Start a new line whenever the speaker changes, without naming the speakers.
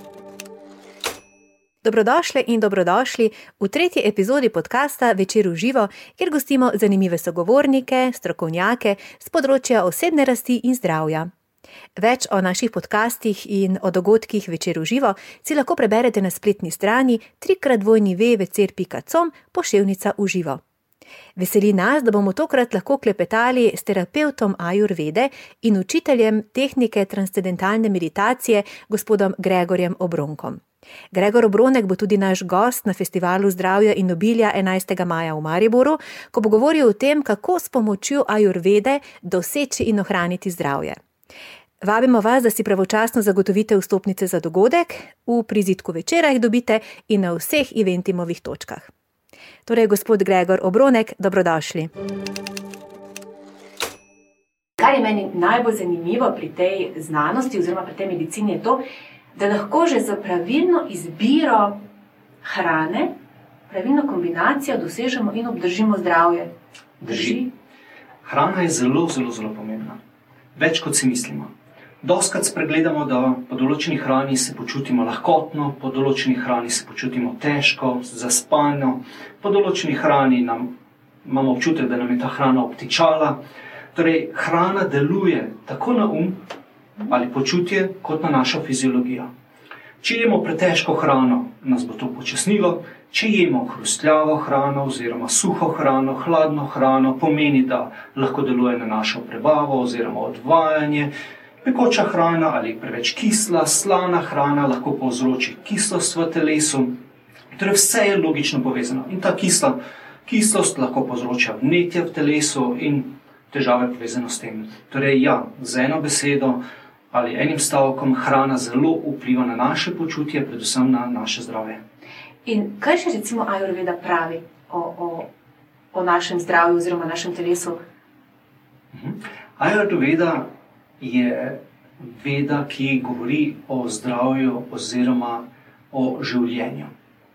Dobrodošli in dobrodošli v tretji epizodi podcasta Večer uživa, kjer gostimo zanimive sogovornike, strokovnjake z področja osebne rasti in zdravja. Več o naših podcastih in o dogodkih Večer uživa si lahko preberete na spletni strani trikratvojni.večer.com pošiljka uživa. Veseli nas, da bomo tokrat lahko klepetali s terapeutom Ajurvede in učiteljem tehnike transcendentalne meditacije, gospodom Gregorjem Obronkom. Gregor Obronek bo tudi naš gost na festivalu zdravja in obilja 11. maja v Mariboru, ko bo govoril o tem, kako s pomočjo Ajurvede doseči in ohraniti zdravje. Vabimo vas, da si pravočasno zagotovite vstopnice za dogodek, v prizitku večera jih dobite in na vseh eventimovih točkah. Torej, gospod Gregor Obronek, dobrodošli. Kar je meni najbolj zanimivo pri tej znanosti, oziroma pri tej medicini, je to, da lahko že za pravilno izbiro hrane, pravilno kombinacijo dosežemo in obdržimo zdravje.
Drži. Hrana je zelo, zelo, zelo pomembna. Več kot si mislimo. Doskrat spregledamo, da po določeni hrani se počutimo lahkotno, po določeni hrani se počutimo težko, zaspano, po določeni hrani nam, imamo občutek, da nam je ta hrana obtičala. Torej, hrana deluje tako na um ali počutje, kot na našo fiziologijo. Če jemo pretežko hrano, nas bo to počasnilo, če jemo hrustljavo hrano, oziroma suho hrano, hladno hrano, pomeni, da lahko deluje na našo prebavo oziroma odvajanje. Pekoča hrana ali preveč kisla, slana hrana lahko povzroči kislost v telesu. Torej, vse je logično povezano. In ta kisla, kislost lahko povzroča vnetje v telesu in težave povezane s tem. Torej, ja, z eno besedo ali enim stavkom, hrana zelo vpliva na naše počutje, predvsem na naše zdravje.
In kaj še recimo Ajurveda pravi o, o, o našem zdravju oziroma našem telesu?
Mhm. Ajurveda je veda, ki govori o zdravju oziroma o življenju.